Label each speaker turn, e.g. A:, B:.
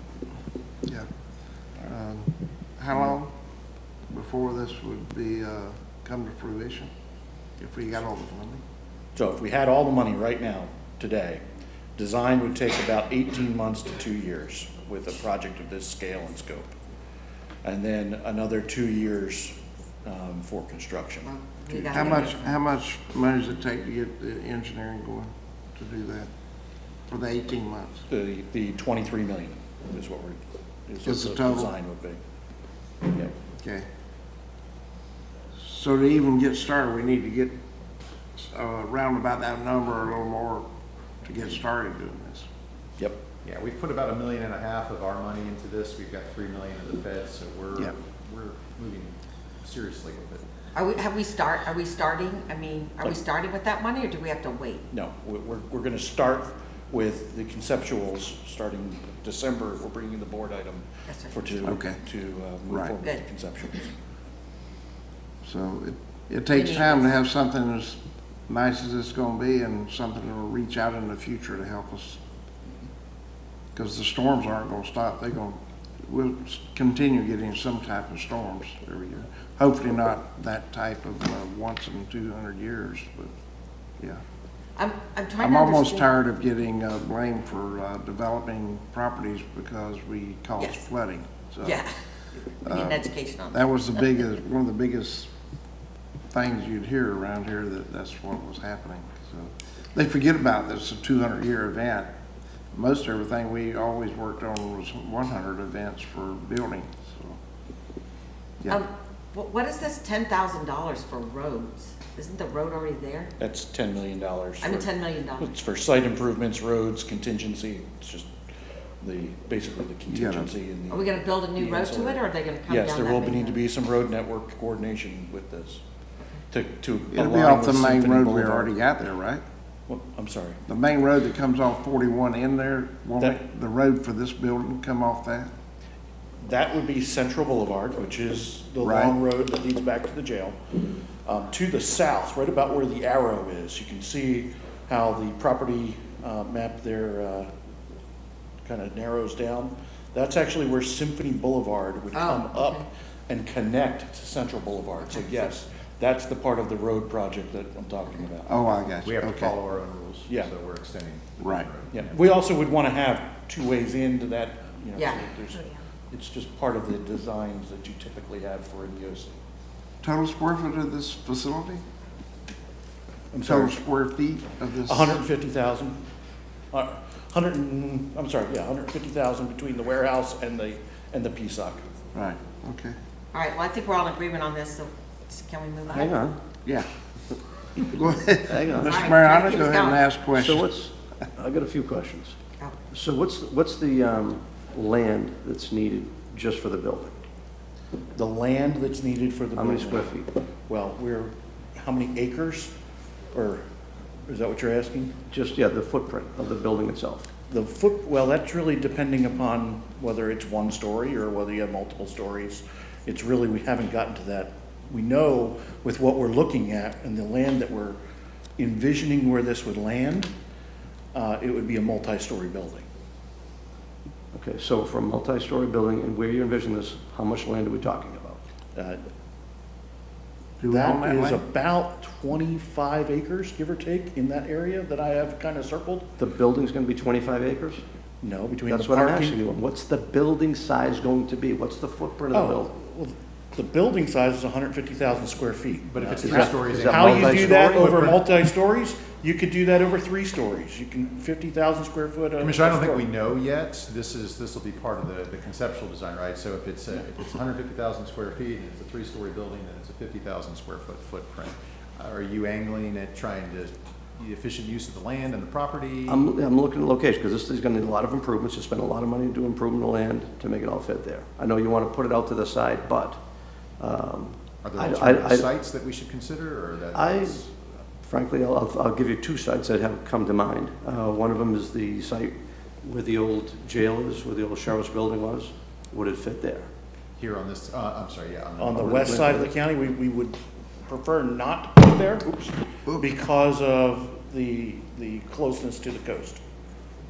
A: Um, before this would be, uh, come to fruition, if we got all the funding?
B: So if we had all the money right now, today, design would take about 18 months to two years with a project of this scale and scope. And then another two years um, for construction.
C: You
A: How
C: gotta
A: much,
C: get
A: how much money does it take to get the engineering going to do that for the eighteen months?
B: The, the 23 million is what we're, is what
A: Is the
B: the
A: total.
B: design would be. Yep.
A: Okay. So to even get started, we need to get, uh, round about that number or a little more to get started doing this.
B: Yep,
D: Yeah, we've put about a million and a half of our money into this. We've got three million of the Fed, so
A: Yeah.
D: we're, we're moving seriously with it.
C: Are we, have we start, are we starting, I mean, are we starting with that money or do we have to wait?
B: no, we- we're, we're going to start with the conceptuals, starting December, if we're bringing the board item
C: Yes, sir.
B: for to, to
A: Okay.
B: uh, move
A: Right.
B: forward with
C: Good.
B: the conceptuals.
A: So it, it takes
C: need
A: time to have something as nice as it's gonna be and something that'll reach out in the future to help us. Cause the storms aren't gonna stop, they're gonna, we'll s- continue getting some type of storms every year. Hopefully not that type of, uh, once in two hundred years, but, yeah.
C: I'm, I'm trying
A: I'm
C: to
A: almost
C: understand.
A: tired of getting, uh, blamed for, uh, developing properties because we caused
C: Yes.
A: flooding, so.
C: Yeah, we need an education on that.
A: Uh, That was the biggest, one of the biggest things you'd hear around here, that that's what was happening, so. They forget about this, a two hundred year event. Most everything we always worked on was one hundred events for building, so.
C: Um,
A: Yeah,
C: wh- Um, what is this ten thousand dollars for roads? Isn't the road already there?
B: That's $10 million.
C: I mean,
B: for-
C: ten million dollars.
B: It's for site improvements, roads, contingency, it's just the, basically the
A: gotta-
B: contingency and the.
C: Are we gonna build a new
B: the
C: road to it
B: ancillary.
C: or are they gonna come down
B: Yes, there
C: that
B: will
C: main
B: need to
C: road?
B: be some road network coordination with this to, to
A: it'll be
B: align
A: off
B: with
A: the main
B: Symphony
A: road we
B: Boulevard.
A: already got there, right?
B: Well, I'm sorry,
A: The main road that comes off forty-one in there, won't
B: That-
A: it- the road for this building come off that?
B: that would be Central Boulevard, which is the
A: Right.
B: long road that leads back to the jail. Um, to the south, right about where the arrow is, you can see how the property, uh, map there, uh, kind of narrows down. That's actually where Symphony Boulevard would come
C: Oh, okay.
B: up and connect to Central Boulevard. So yes, that's the part of the road project that I'm talking about.
A: Oh, I got you,
D: We have to
A: okay.
D: follow our own rules.
B: Yeah.
D: So we're extending. the
A: Right.
D: road.
B: Yeah, we also would want to have two ways into that, you know, so
C: Yeah.
B: that there's, it's just part of the designs that you typically have for an EOC.
A: Total square foot of this facility?
B: I'm
A: Total
B: sorry,
A: square feet of this?
B: hundred and fifty thousand, uh, hundred and, I'm sorry, yeah, hundred and fifty thousand between the warehouse and the, and the PSOC.
A: Right, okay.
C: All right, well, I think we're all in agreement on this, so s- can we move on?
E: Hang on,
A: Yeah. Go ahead.
E: hang on.
A: Mr.
C: Alright,
A: Mariano,
C: keep
A: go
C: us
A: ahead and
C: going.
A: ask
E: So
A: questions.
E: what's, I've got a few questions.
C: Oh,
E: So what's, what's the um, land that's needed just for the building?
B: The land that's needed for the
E: How many
B: building.
E: square feet?
B: Well, we're, how many acres? Or, is that what you're asking?
E: Just, yeah, the footprint of the building itself.
B: The foot, well, that's really depending upon whether it's one story or whether you have multiple stories. It's really, we haven't gotten to that. We know with what we're looking at and the land that we're envisioning where this would land, uh, it would be a multi-story building.
E: Okay, so for a multi-story building and where you envision this, how much land are we talking about?
B: Uh,
A: Do we own that
B: That is
A: land?
B: about twenty-five acres, give or take, in that area that I have kind of circled.
E: The building's going to be 25 acres?
B: No, between the
E: That's what I'm asking
B: parking.
E: you. What's the building size going to be? What's the footprint of the
B: Oh,
E: building?
B: well, the building size is hundred and fifty thousand square feet.
D: But if it's
E: Is
D: three
E: that-
D: stories.
E: is that
B: How you do that
E: multi-story?
B: over multi-stories, you could do that over three stories. You can, fifty thousand square foot. on
D: Commissioner, I don't think we
B: story.
D: know yet. This is, this will be part of the, the conceptual design, right? So if it's, a- if it's hundred fifty thousand square feet and it's a three-story building, then it's a fifty thousand square foot footprint. Uh, Are you angling at trying to, the efficient use of the land and the property?
E: I'm, I'm looking at location, because this is gonna need a lot of improvements, you spend a lot of money to improve the land to make it all fit there. I know you wanna put it out to the side, but, um,
D: Are there
E: I- I- I-
D: alternative sites that we should consider or that?
E: I,
D: that's-
E: frankly, I'll- I'll, I'll give you two sites that have come to mind. Uh, one of them is the site where the old jail is, where the old sheriff's building was, would it fit there?
D: Here on this, uh, I'm sorry, yeah.
B: On the
E: on the
B: west side of the
E: west.
B: county, we, we would prefer not to put it there, oops, because of the, the closeness to the coast.